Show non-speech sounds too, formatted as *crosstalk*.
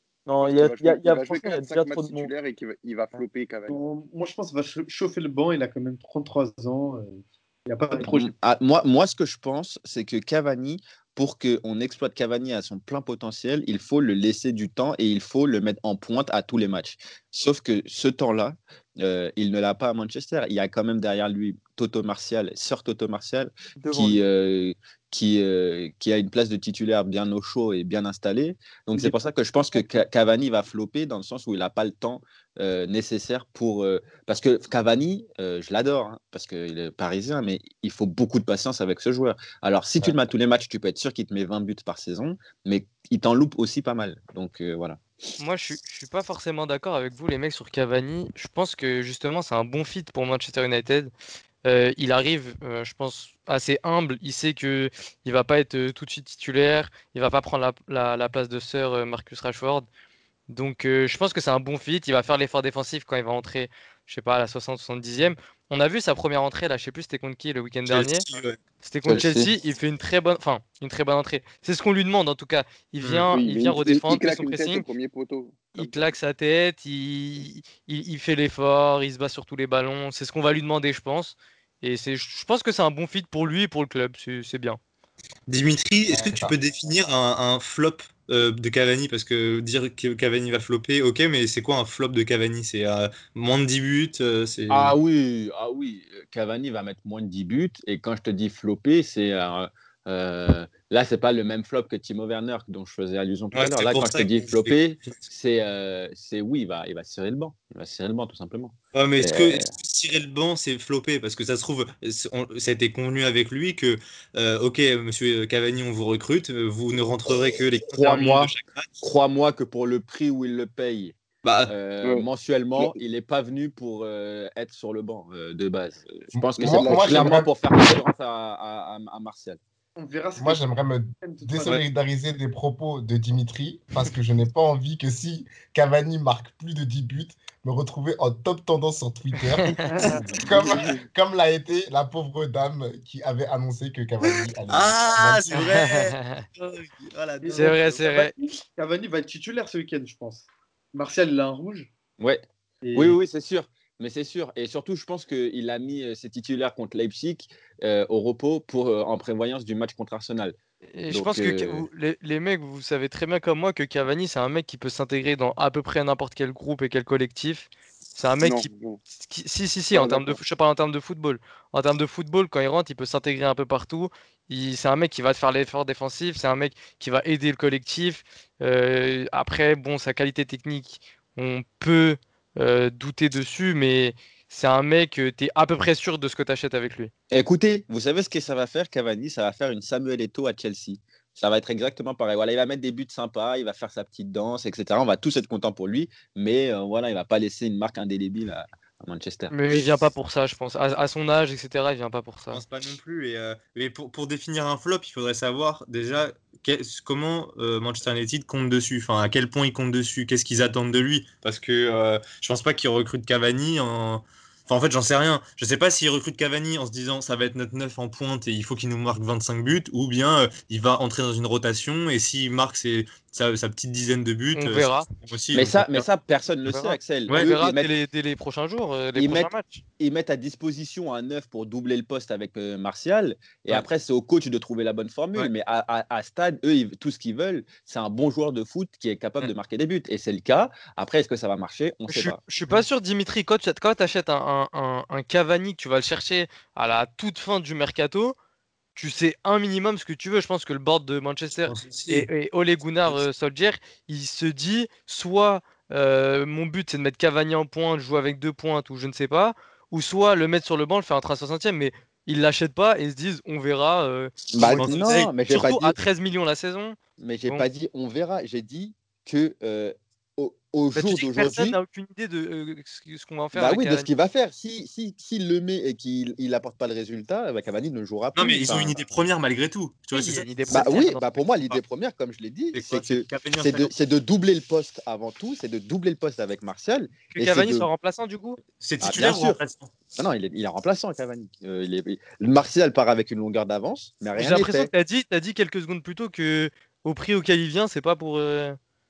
Non, Je pense il y a, qu'il il y a- jouer- il y a- il va jouer franchement, il y a 4-5 déjà trop matchs de monde. titulaires et qu'il va, il va flopper quand même. Non, Moi, je pense qu'il va cha- chauffer le banc. Il a quand même 33 ans. euh, Il n'y a pas de Mm. projet. Ah, moi, moi, ce que je pense, c'est que Cavani, pour qu'on exploite Cavani à son plein potentiel, il faut le laisser du temps et il faut le mettre en pointe à tous les matchs. Sauf que ce temps-là, euh, il ne l'a pas à Manchester. Il y a quand même derrière lui Toto Martial, Sir Toto Martial, Devant qui, lui. euh, qui, euh, qui a une place de titulaire bien au chaud et bien installée. Donc c'est pour ça que je pense que Ca- Cavani va flopper dans le sens où il n'a pas le temps euh, nécessaire pour... euh, parce que Cavani, euh, je l'adore, hein, parce qu'il est parisien, mais il faut beaucoup de patience avec ce joueur. Alors si tu le mets à tous les matchs, tu peux être sûr qu'il te met 20 buts par saison, mais il t'en loupe aussi pas mal. Donc euh, voilà. Moi, je suis, je suis pas forcément d'accord avec vous, les mecs, sur Cavani. Je pense que justement, c'est un bon fit pour Manchester United. Euh, il arrive, euh, je pense, assez humble. Il sait que il va pas être euh, tout de suite titulaire. Il va pas prendre la, la- la place de Sir euh, Marcus Rashford. Donc, euh, je pense que c'est un bon fit. Il va faire l'effort défensif quand il va entrer, je sais pas, à la 60-70e. On a vu sa première entrée, là, je sais plus c'était contre qui le week-end dernier. C'était contre Chelsea. Chelsea. Il fait une très bonne, enfin, une très bonne entrée. C'est ce qu'on lui demande en tout cas. Il vient, Mm. Oui, il mais vient il redéfendre, fait claque son une tête au pressing premier poteau. il claque sa tête, il, il, il fait l'effort, il se bat sur tous les ballons. C'est ce qu'on va lui demander, je pense. Et c'est, je pense que c'est un bon fit pour lui et pour le club. C'est c'est bien. Dimitri, est-ce que Ouais, tu ça. peux définir un, un flop euh, de Cavani Parce que dire que Cavani va flopper, ok, mais c'est quoi un flop de Cavani C'est euh, moins de 10 buts euh, c'est... Ah oui, ah oui, euh, Cavani va mettre moins de 10 buts. Et quand je te dis flopper, c'est euh, euh, là, c'est pas le même flop que Timo Werner dont je faisais allusion tout Ouais, à l'heure. c'est Là, pour quand je ça te dis que- flopper, c'est euh, c'est oui, il va, il va serrer le banc. Il va serrer le banc, tout simplement. Ouais, mais est-ce que, Euh, est-ce que tirer le banc, c'est flopper? Parce que ça se trouve, c'est- on- ça a été convenu avec lui que, euh, ok, monsieur Cavani, on vous recrute, euh, vous ne rentrerez que les 15 dernières minutes Crois-moi, de chaque match. crois-moi que pour le prix où il le paye Bah, euh, Ouais. mensuellement, il n'est pas venu pour euh, être sur le banc euh, de base. Je pense que Moi- c'est moi, clairement j'aimerais- pour faire concurrence à, à, à, à Martial. On verra *laughs* ce Moi, que- j'aimerais me désolidariser des propos de Dimitri parce que je n'ai pas envie que si Cavani marque plus de 10 buts, me retrouver en top tendance sur *laughs* Twitter, comme, comme l'a été la pauvre dame qui avait annoncé que Cavani allait. Ah, Oh, c'est *laughs* vrai Et- C'est vrai, c'est vrai. Cavani- Cavani va être titulaire ce week-end, je pense. Martial, il a un rouge. Ouais. Et- Oui, oui, c'est sûr. Mais c'est sûr. Et surtout, je pense qu'il a mis euh, ses titulaires contre Leipzig euh, au repos pour, euh, en prévoyance du match contre Arsenal. Et je Donc, pense que Ca- euh, vous- les, les mecs, vous savez très bien comme moi que Cavani, c'est un mec qui peut s'intégrer dans à peu près n'importe quel groupe et quel collectif. C'est un mec Non, qui, non. qui- Si, si, si, en Pas termes de, d'accord. fo- je parle en termes de football. En termes de football, quand il rentre, il peut s'intégrer un peu partout. Il- C'est un mec qui va te faire l'effort défensif. C'est un mec qui va aider le collectif. Euh, après, bon, sa qualité technique, on peut euh, douter dessus, mais c'est un mec, euh, t'es à peu près sûr de ce que t'achètes avec lui. Écoutez, vous savez ce que ça va faire, Cavani Ça va faire une Samuel Eto'o à Chelsea. Ça va être exactement pareil. Voilà, il va mettre des buts sympas, il va faire sa petite danse, etc. On va tous être contents pour lui, mais euh, voilà, il va pas laisser une marque indélébile à, à Manchester. Mais il vient pas pour ça, je pense. À, à son âge, etc., il vient pas pour ça. pense pas non plus. Et, euh, mais pour, pour définir un flop, il faudrait savoir déjà qu'est-ce- comment euh, Manchester United compte dessus, enfin à quel point ils comptent dessus, qu'est-ce qu'ils attendent de lui. Parce que euh, je pense pas qu'ils recrutent Cavani en, Enfin, en fait, j'en sais rien. Je sais pas s'il recrute Cavani en se disant ça va être notre neuf en pointe et il faut qu'il nous marque 25 buts, ou bien euh, il va entrer dans une rotation et s'il marque ses- sa, sa petite dizaine de buts, On euh, verra. c'est possible. mais, Donc, ça, on mais verra. ça, personne ne le On sait, verra. Axel. Ouais. Eux, On verra ils mettent- dès les, dès les prochains jours, euh, les ils prochains mettent, matchs. ils mettent à disposition un neuf pour doubler le poste avec euh, Martial. Et après, c'est au coach de trouver la bonne formule. Mais à, à- à Stade, eux, ils- tout ce qu'ils veulent, c'est un bon joueur de foot qui est capable de marquer des buts. Et c'est le cas. Après, est-ce que ça va marcher On ne Je sait suis- pas. je suis pas sûr, Dimitri, quand tu quand achètes un, un, un- un Cavani, que tu vas le chercher à la toute fin du mercato, tu sais un minimum ce que tu veux. Je pense que le board de Manchester et, et Ole Gunnar euh, Solskjaer, il se dit soit euh, mon but c'est de mettre Cavani en pointe, jouer avec deux pointes ou je ne sais pas, ou soit le mettre sur le banc, le faire entrer à 60e, mais ils l'achètent pas et ils se disent on verra. euh, Bah, dans- non, mais j'ai pas surtout dit- à 13 millions la saison. Mais j'ai Bon. pas dit on verra. J'ai dit que euh, au, au Bah, tu jour dis que d'aujourd'hui. personne n'a aucune idée de euh, ce ce qu'on va en faire. Bah avec oui, de ce Cavani. qu'il va faire. S'il si, s'il le met et qu'il il apporte pas le résultat, bah, Cavani ne jouera plus. Non, mais ils ont Enfin, une idée première malgré tout. Tu vois, Oui, c'est il y a ça. une idée Bah première oui, dans bah ce pour moi, mec. l'idée première, comme je l'ai dit, C'est quoi, c'est que Cavani en c'est de, attaquant. c'est de doubler le poste avant tout, c'est de doubler le poste avec Martial. et Que c'est Cavani de- soit remplaçant du coup C'est Ah, titulaire bien ou sûr. remplaçant Ah non, il est, il est remplaçant, Cavani. Euh, il est... il- Martial part avec une longueur d'avance, mais J'ai rien n'est l'impression fait. que t'as dit, t'as dit quelques secondes plus tôt que au prix auquel il vient, c'est pas pour. euh,